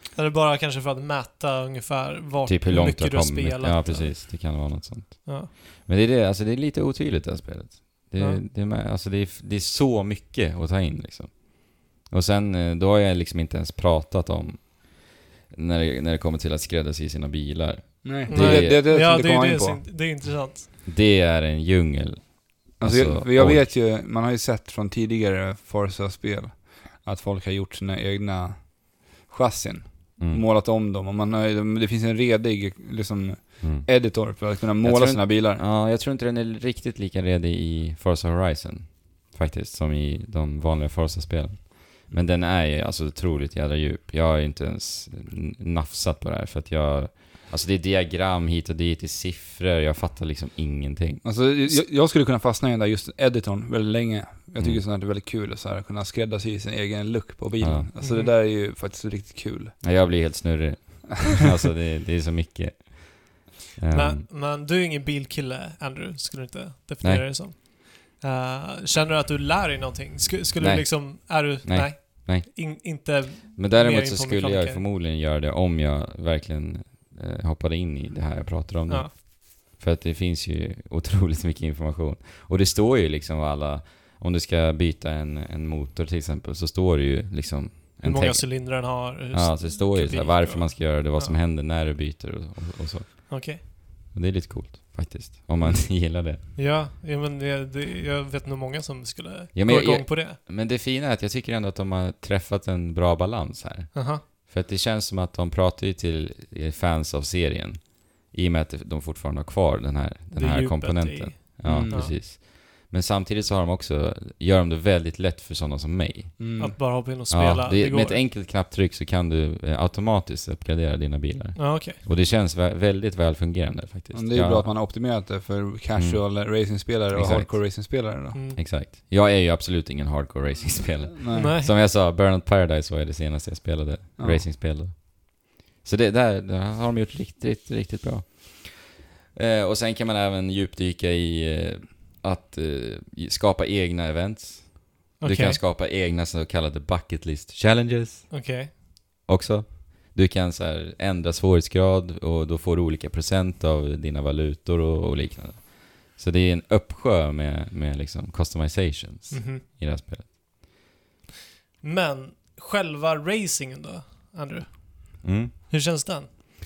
Är det bara kanske för att mäta ungefär vart, Typ hur långt mycket du du har har kommit. spelat? Ja precis, det kan vara något sånt. Ja. Men det är, det, alltså det är lite otydligt det här spelet. Det, Ja. det, är, med- alltså det, är, det är så mycket att ta in liksom. Och sen, eh, då har jag liksom inte ens pratat om när det, när det kommer till att skräddarsy sina bilar. Nej, Det- det är det, det, är det ja, som det du är kommer ju in på. det, som, det är intressant. Det är en djungel. Alltså, Alltså, jag, jag oj. vet ju, man har ju sett från tidigare Forza-spel att folk har gjort sina egna chassin, Mm. målat om dem och man har, ju- det finns en redig liksom, Mm. editor för att kunna tror måla inte- sina bilar. Ja, jag tror inte den är riktigt lika redig i Forza Horizon faktiskt, som i de vanliga Forza-spelen. Men den är ju alltså otroligt jävla djup. Jag har ju inte ens n- nafsat på det här för att jag... Alltså det är diagram hit och dit, det är siffror, jag fattar liksom ingenting. Alltså, jag, jag skulle kunna fastna i den där just editorn väldigt länge. Jag tycker Mm. sånt här är väldigt kul, så här, att kunna skräddarsy sin egen look på bilen. Ja. Alltså Mhm. det där är ju faktiskt riktigt kul. Ja, Jag blir helt snurrig. alltså det, det är så mycket. Ehm, Men, men du är ingen bilkille, Andrew, skulle du inte definiera Nej. dig som. Eh, känner du att du lär dig någonting? Sk skulle Nej. du liksom... Är du... Nej. Nej. Nej. In, inte... men mer däremot in så på skulle jag mekaniker. förmodligen göra det om jag verkligen eh, hoppade in i det här jag pratar om nu. Ja. För att det finns ju otroligt mycket information. Och det står ju liksom vad alla, om du ska byta en, en motor till exempel, så står det ju liksom Hur en många text. cylindrar den har. hur Ja, så det står ju så här, kubik varför och- man ska göra det, vad som Ja. händer när du byter och, och, och så. Okej. Och det är lite coolt faktiskt, om man gillar det. Ja, ja, men det, det, jag vet nog många som skulle Ja, men gå jag- igång jag- på det. Men det fina är att jag tycker ändå att de har träffat en bra balans här. Aha. För att det känns som att de pratar ju till eh, fans av serien. I och med att de fortfarande har kvar den här, den Det är här djupet komponenten. i- Ja, Mm. precis. Men samtidigt så har de också, gör de det väldigt lätt för sådana som mig. Mm. Att bara hoppa in och spela. ja, det, det, går. med ett enkelt knapptryck så kan du eh, automatiskt uppgradera dina bilar. Ja, okej. Och det känns vä- väldigt välfungerande faktiskt. Men Det är ju Jag- bra att man har optimerat det för casual racingspelare och Mm. Exakt. hardcore racingspelare då. Mm. Exakt. Jag är ju absolut ingen hardcore racingspelare. Nej. Nej. Som jag sa, Burnout Paradise var ju det senaste jag spelade, Ja. racingspel då. Så det där, där har de gjort riktigt, riktigt bra. Eh, och sen kan man även djupdyka i eh, att eh, i- skapa egna events. Du Okej. kan skapa egna så kallade bucket list challenges Okej. också. Du kan så här, ändra svårighetsgrad och då får du olika procent av dina valutor och, och liknande. Så det är en uppsjö med, med liksom customizations Mhm. i det här spelet. Men själva racingen då, Andrew? Mm. Hur känns den?